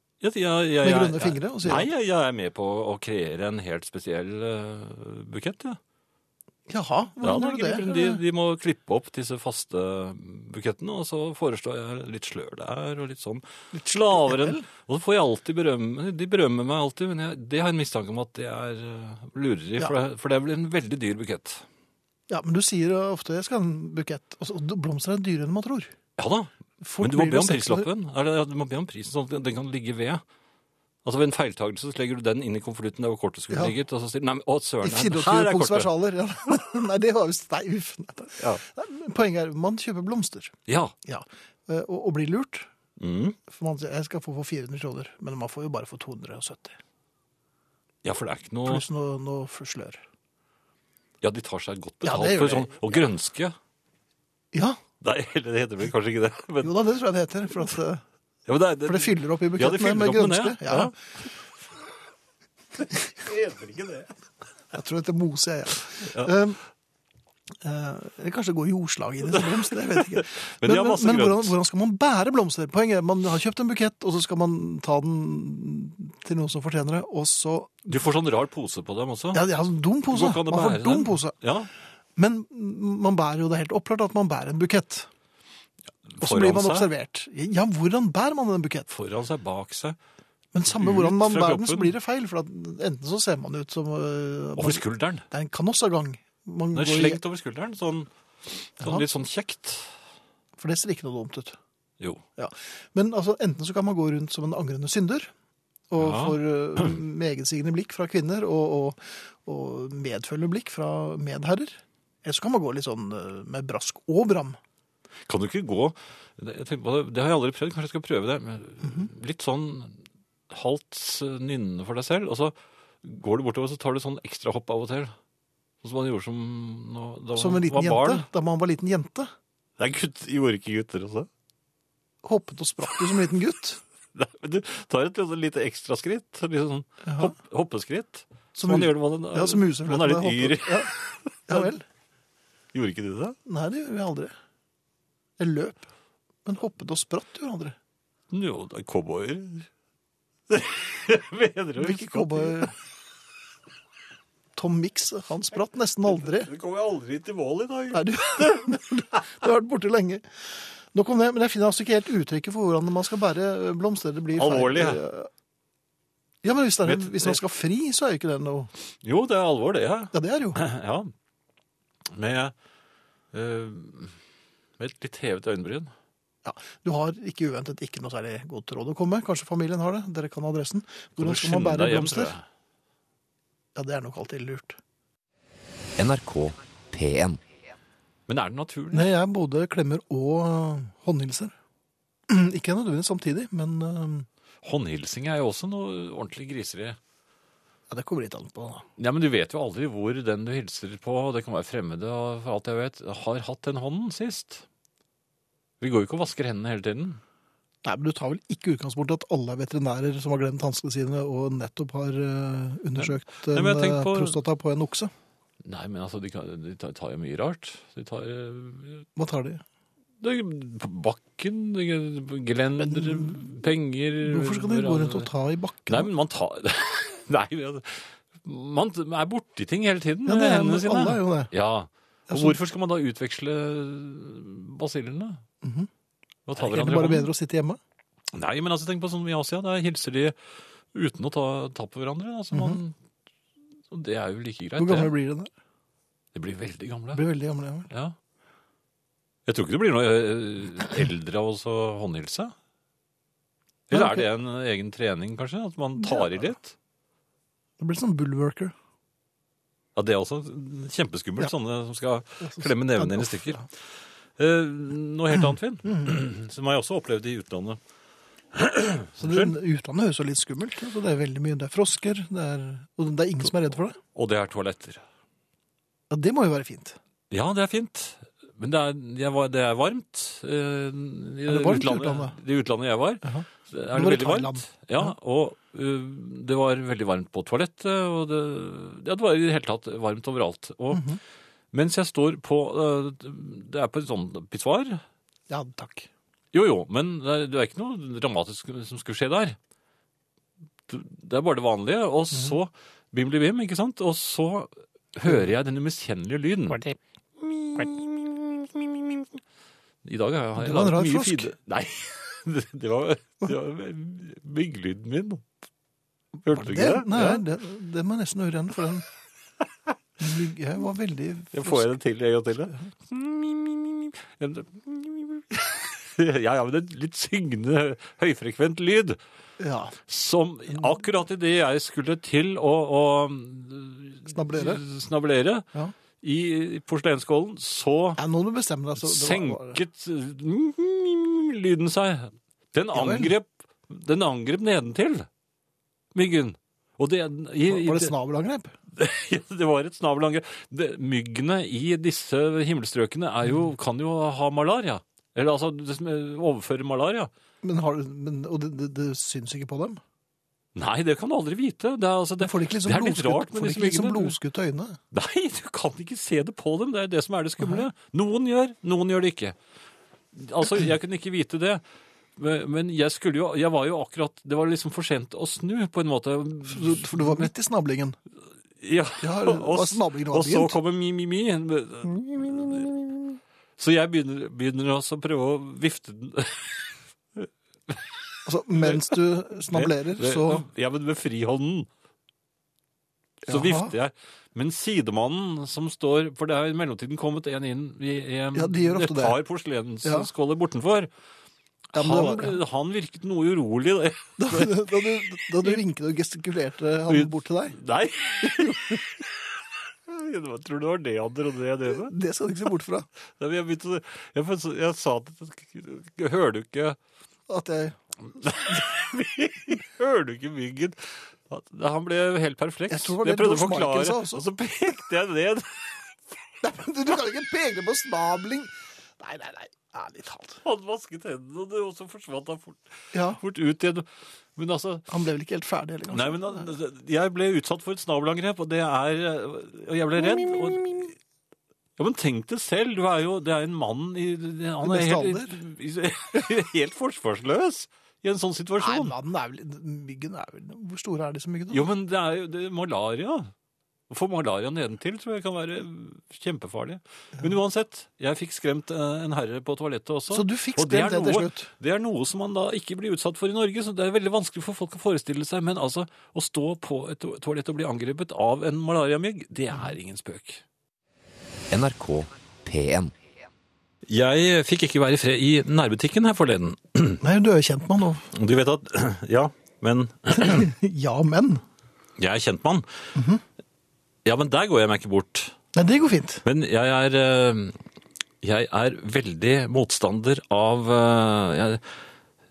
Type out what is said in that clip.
Jeg, jeg, jeg, Med jeg- grønne fingre og sier Nei, at- jeg, jeg er med på å kreere en helt spesiell eh, bukett. Ja. Jaha, Ja, hvordan da, gjør du griper- det? de, de må klippe opp disse faste bukettene, og så foreslår jeg litt slør der og litt sånn. Litt slaveren. Og så får jeg alltid berømme. De berømmer meg alltid, men jeg, det har jeg en mistanke om at det er eh, lureri, for, det, for det blir en veldig dyr bukett. Ja, men du sier ofte jeg skal ha en bukett. Og så- og blomster er dyrere enn man tror. Ja da, Fort men du må blir be det om 600 prislappen. Er det- ja, Du må be om prisen sånn at den- den kan ligge ved. Altså Ved en feiltagelse så legger du den inn i konvolutten der hvor kortet skulle Ja. ligget. Og så sier du nei, men å søren, I her- her 24 er punks kortet. versaler. Ja. Nei, det var jo steif. Poenget er, man kjøper blomster. Ja. Ja. Eh, Og, og blir lurt. Mm. For man sier, jeg skal få for 400 kroner, men man får jo bare for 270. Ja, for det er ikke noe Pluss noe, noe slør. Ja, de tar seg godt Ja, betalt det gjør for de. sånn. Og grønske. Ja, Nei, eller det heter vel kanskje ikke det. Men, jo da, det tror jeg det heter. For, at, eh, ja, men det, er- det, for det fyller opp i Ja, det buketten fyller med opp med det, grønske. ja. Ja. heter ikke det. Jeg tror det heter mose, jeg. Ja. Ja. Um, eh, eller kanskje det går jordslag i det som blomster, jeg vet ikke. Men de har masse men, grønt. hvordan, hvordan skal man bære blomster? Poenget er man har kjøpt en bukett, og så skal man ta den til noen som fortjener det, og så Du får sånn rar pose på dem også. Ja, de har sånn dum pose. Går ikke an å Man får bære dum den. pose. Ja, Men man bærer jo det er helt opplagt at man bærer en bukett. Og så blir man seg, observert. Ja, hvordan bærer man en bukett? Foran seg, bak seg. Men samme Ut hvordan man fra bærer den, så kroppen. blir det feil. For at enten så ser man ut som øh, Over man, skulderen. Det er en kanossagang. Man Den er går i- slengt over skulderen. Sånn, Ja. sånn litt sånn kjekt. For det ser ikke noe dumt ut. Jo. Ja. Men altså, enten så kan man gå rundt som en angrende synder, og Ja. får uh, megetsigende blikk fra kvinner, og, og, og medfølgende blikk fra medherrer. Eller så kan man gå litt sånn øh, med brask og bram. Kan du ikke gå det- jeg tenker på det, det har jeg aldri prøvd, kanskje jeg skal prøve det. Men Mhm. Litt sånn halvt eh, nynnende for deg selv, og så går du bortover og så tar du sånn ekstra hopp av og til. Sånn som man gjorde som nå- da Som man en liten var jente. barn. Da man var liten jente. Nei, gutt, gjorde ikke gutter også? Hoppet og sprakk jo som en liten gutt. Nei, men du tar et lite, lite ekstra skritt, litt sånn Ja. hopp, hoppeskritt. Som Som man mus- sånn gjør når man, Ja, som musefletten. man er litt hoppet. yr. Ja. ja vel. Gjorde ikke du det? Nei, det gjorde jeg aldri. Jeg løp, men hoppet og spratt gjorde jeg aldri. Jo, det er cowboyer. Mener du? Hvilke cowboy... Tom Mix, han spratt nesten aldri. Du kommer aldri til mål i dag. Nei, du, du har vært borte lenge. Nok om det, men jeg finner altså ikke helt uttrykket for hvordan man skal bære blomster. Det blir feil. Alvorlig, ja. Ja, men hvis, det er, Vet- hvis man skal fri, så er jo ikke det noe Jo, det er alvor, det. Ja. Ja, det er jo. ja. Med, eh, med et litt hevet øyenbryn. Ja. Du har ikke uventet ikke noe særlig godt råd å komme. Kanskje familien har det. Dere kan adressen. Hvordan skal man bære blomster? Ja, det er nok alltid lurt. NRK P1. Men er det naturlig? Nei, jeg både klemmer og øh, håndhilser. Ikke nødvendigvis samtidig, men øh, Håndhilsing er jo også noe ordentlig griseri. ja, det kommer litt an på. da. Ja, men du vet jo aldri hvor den du hilser på, det kan være fremmede og for alt jeg vet, har hatt den hånden sist. Vi går jo ikke og vasker hendene hele tiden. Nei, men Du tar vel ikke utgangspunkt i at alle er veterinærer som har glemt hanskene sine og nettopp har øh, undersøkt Nei, en men jeg tenker øh, på- prostata på en okse? Nei, men altså, de, kan, de tar, tar jo mye rart. De tar eh, Hva tar de? det er på bakken, det er gelendere, penger Hvorfor skal de gå rundt og ta i bakken? Nei, men man tar Nei, men- altså, man er borti ting hele tiden ja, med det er, hendene sine. Alle er jo det. sånn- Ja. Ja, Og så- hvorfor skal man da utveksle eh, basillene? Og ta Mhm. Er det hverandre i ikke bare hånden? bedre å sitte hjemme? Nei, men altså, tenk på sånn i Asia, der hilser de uten å ta, ta på hverandre. Altså, man, og det er jo like greit. Mhm. Hvor gamle det. blir de der? De blir veldig gamle. De blir veldig gamle. ja vel. Ja. Jeg tror ikke det blir noe eh, eldre av å håndhilse. Eller Nei, ok. er det en egen trening, kanskje? At man tar i litt? Det blir sånn bullworker. Ja, Det er også kjempeskummelt, Ja. sånne som skal Ja, så- klemme nevene dine i Uff, stykker. ja. Eh, noe helt annet, Finn, som jeg også opplevde i utlandet. Så det, utlandet høres jo litt skummelt. ut, og det er veldig mye. Det er frosker, det er, og det er ingen som er redd for det. Og det er toaletter. Ja, Det må jo være fint. Ja, det er fint. Men det er, jeg var, det er varmt. eh, i Er det varmt i utlandet- utlandet? I utlandet jeg var. Jaha. Det var er i det veldig Thailand. varmt. Ja, Ja. og eh, det var veldig varmt på toalettet, og det, ja, det var i det hele tatt varmt overalt. Og Mhm. mens jeg står på eh, Det er på et sånt pissoar. Ja, takk. Jo, jo, men det er, det er ikke noe dramatisk som skulle skje der. Du- Det er bare det vanlige, og Mhm. så bimli-bim, ikke sant? Og så hører jeg den umiskjennelige lyden. I dag har jeg har jeg Det var en laget rar mye frosk. fide- Nei, det, det var, det var mygglyden min. Hørte du Det, ikke det? nei, Ja. det, det må jeg nesten høre igjen, for den Jeg var veldig Jeg får jeg det til en gang til? ja. Ja, ja, men det er litt syngende, høyfrekvent lyd. Ja, Som akkurat idet jeg skulle til å, å Snablere? snablere ja. i porselensskålen, så ja nå må du bestemme deg. så det var- senket mm, lyden seg. Den Ja vel. angrep, den angrep nedentil, myggen. Og det, i, Var, var det det, snabelangrep? det var et snabelangrep. Det- Myggene i disse himmelstrøkene er jo, kan jo ha malaria. Eller altså det som overfører malaria. Men har, men, og det, det, det syns ikke på dem? Nei, det kan du aldri vite. Det er, altså, det, Får de ikke liksom det er litt blodskutt- rart med får de disse ikke liksom myggene. blodskutte øyne? Nei, du kan ikke se det på dem. Det er det som er det skumle. Noen gjør, noen gjør det ikke. Altså, jeg kunne ikke vite det. Men men jeg skulle jo Jeg var jo akkurat Det var liksom for sent å snu, på en måte. For- For du var midt i snablingen. Ja, Ja, og, hva snablingen var og så begynt. kommer mi-mi-mi. Så jeg begynner, begynner også å prøve å vifte den Altså, mens du snablerer, så Ja, men med frihånden. Så Jaha. vifter jeg. Men sidemannen som står For det er i mellomtiden kommet en inn i, i Ja, de gjør ofte et det. par Ja. porselensskåler bortenfor. Ja, men det han, var- ja. han virket noe urolig. det- da, da, du, da du vinket og gestikulerte han bort til deg. Nei! Jeg tror det var det han trodde jeg drev med. Det skal du ikke se bort fra. Nei, men Jeg, begynte, å- jeg, jeg, jeg sa det Hører du ikke At jeg, Hører du ikke myggen? At- Han ble helt perfekt. Jeg tror det var det prøvde å George Michael forklare, sa også. og så pekte jeg ned. nei, men du, du kan ikke peke på snabling! Nei, nei, nei. Ærlig talt. Han vasket hendene, og det også forsvant han fort, Ja, fort ut igjen. Men altså Han ble vel ikke helt ferdig heller, Nei, men al- jeg ble utsatt for et snabelangrep, og det er Og jeg ble redd. Og, ja, men tenk det selv. Du er jo Det er en mann i Han I er beste helt, helt forsvarsløs. i en sånn Nei, situasjon? mannen er vel, myggen er vel Hvor store er disse myggene? Jo, men det er jo det, er malaria. Å få malaria nedentil tror jeg kan være kjempefarlig. Men uansett, jeg fikk skremt eh, en herre på toalettet også. Så du fikk Og det er skremt det til noe- slutt? Det er noe som man da ikke blir utsatt for i Norge, så det er veldig vanskelig for folk å forestille seg. Men altså, å stå på et to- toalett og bli angrepet av en malariamygg, det er ingen spøk. NRK P1. Jeg fikk ikke være i fred i nærbutikken her forleden. Nei, du er jo kjent mann, og Du vet at Ja, men ja, men. jeg er kjentmann. Mhm. Ja, men der går jeg meg ikke bort. Nei, det går fint. Men jeg er, eh, jeg er veldig motstander av eh, jeg,